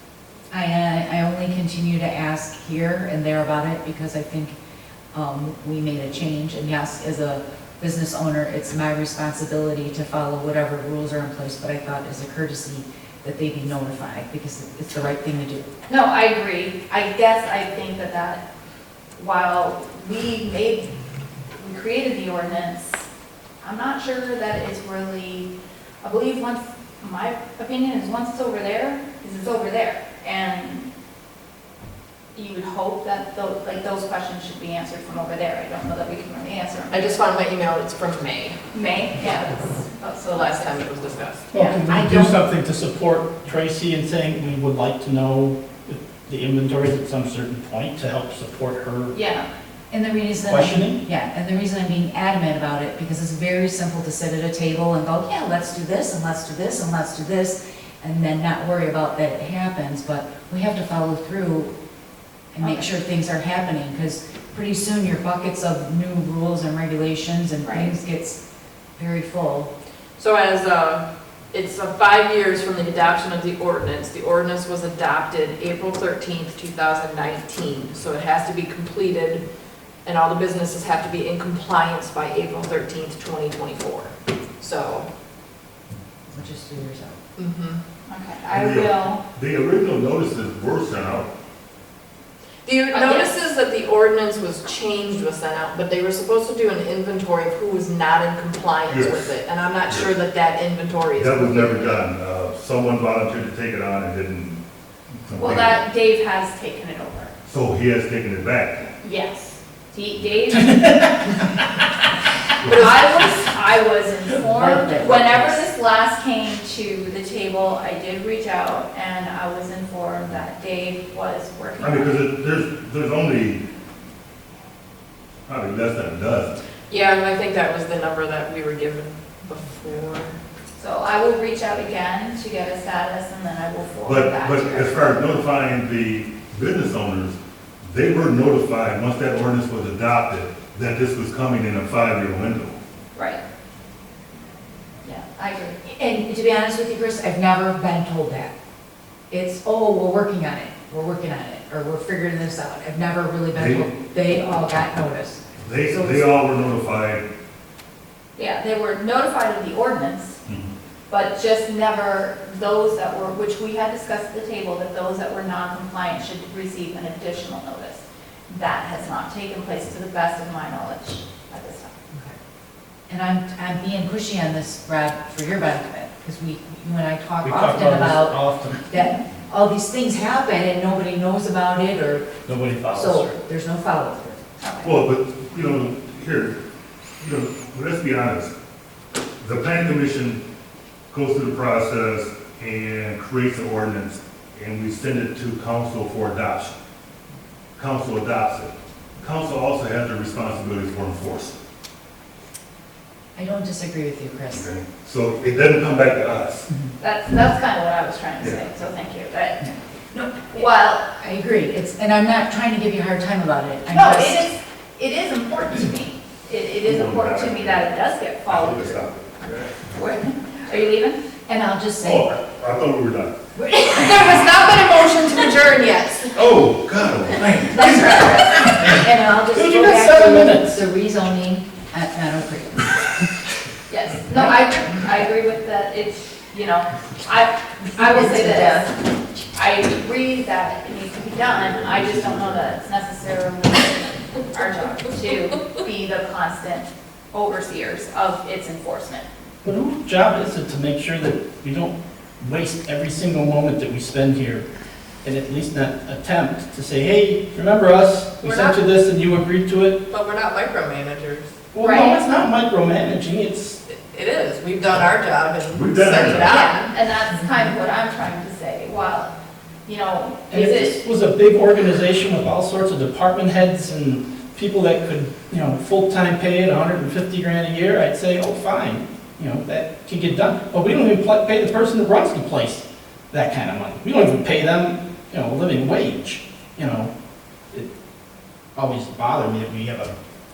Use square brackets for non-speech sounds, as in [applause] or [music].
I, uh, I only continue to ask here and there about it because I think um, we made a change. And yes, as a business owner, it's my responsibility to follow whatever rules are in place, but I thought as a courtesy that they be notified because it's the right thing to do. No, I agree. I guess I think that that, while we made, we created the ordinance, I'm not sure that it's really, I believe once, my opinion is once it's over there, is it's over there. And you would hope that, tho- like, those questions should be answered from over there. I don't know that we can really answer I them. just found my email, it's from May, May, yeah, Oh, that's, that's the last time it was discussed. Well, I can we do don't- something to support Tracy in saying we would like to know if the inventories at some certain point to help support her Yeah, And the reason. Questioning? Yeah, and the reason I'm being adamant about it, because it's very simple to sit at a table and go, yeah, let's do this, and let's do this, and let's do this, and then not worry about that it happens, but we have to follow through and make Okay. sure things are happening, because pretty soon your buckets of new rules and regulations and Right. things gets very full. So as, uh, it's uh, five years from the adoption of the ordinance. The ordinance was adopted April 13th, 2019, so it has to be completed, and all the businesses have to be in compliance by April 13th, 2024. So, So just do yours out. mhm. okay, I will, The original notices were sent out. the Uh, notices that the ordinance was changed was sent out, but they were supposed to do an inventory of who was not in compliance Yes. with it, and I'm not sure that that inventory is. That was never done. Uh, Someone volunteered to take it on and didn't. well, that, Dave has taken it over. So he has taken it back. Yes. D- Dave? I was, I was informed, whenever this last came to the table, I did reach out and I was informed that Dave was working I on mean, it. because there's, there's only probably less than a dozen. Yeah, and I think that was the number that we were given before. So I will reach out again to get a status and then I will forward But, that but to her. as far as notifying the business owners, they were notified, once that ordinance was adopted, that this was coming in a five-year window. Right. Yeah, I agree. And to be honest with you, Chris, I've never been told that. It's, oh, we're working on it, we're working on it, or we're figuring this out. I've never really been They- told, they all got notice. They, So they all were notified. Yeah, they were notified of the ordinance, Mhm. but just never those that were, which we had discussed at the table, that those that were non-compliant should receive an additional notice. That has not taken place to the best of my knowledge at this time. And I'm, I'm being pushy on this, Brad, for your benefit, because we, you and I talk We talk often about about this often, that all these things happen and nobody knows about it, or, nobody follows her. so there's no follow-through. Okay. Well, but, you know, here, you know, let's be honest. The planning commission goes through the process and creates an ordinance, and we send it to council for adoption. Council adopts it. Council also has the responsibility for enforcement. I don't disagree with you, Chris. okay? So it doesn't come back to us. That's, that's kind of what I was trying to say, so thank you. But, well, I agree, it's, and I'm not trying to give you a hard time about it. I'm no, just- it is, it is important to me. It, it is important to me that it does get I'll followed. stop Are you leaving? And I'll just Oh, say, I thought we were done. There has not been a motion to [laughs] adjourn yet. Oh, God, man. that's right. And I'll just Dude, go you got back to seven minutes. the rezoning, I, I don't agree. Yes, no, I, I agree with that, it's, you know, I, I will say It's a this. I agree that it needs to be done, I just don't know that it's necessarily our job to be the constant overseers of its enforcement. But whose job is it to make sure that we don't waste every single moment that we spend here? And at least not attempt to say, hey, remember us? We We're sent not- you this and you agreed to it? But we're not micromanagers. Well, no, Right. it's not micromanaging, it's It is, we've done our job and We've done our sent it job. out. Yeah, and that's kind of what I'm trying to say, while, you know, And if is this it, was a big organization with all sorts of department heads and people that could, you know, full-time pay at hundred and fifty grand a year, I'd say, oh, fine, you know, that can get done. But we don't even pl- pay the person that runs the place that kind of money. We don't even pay them, you know, a living wage, you know. It always bothered me that we have a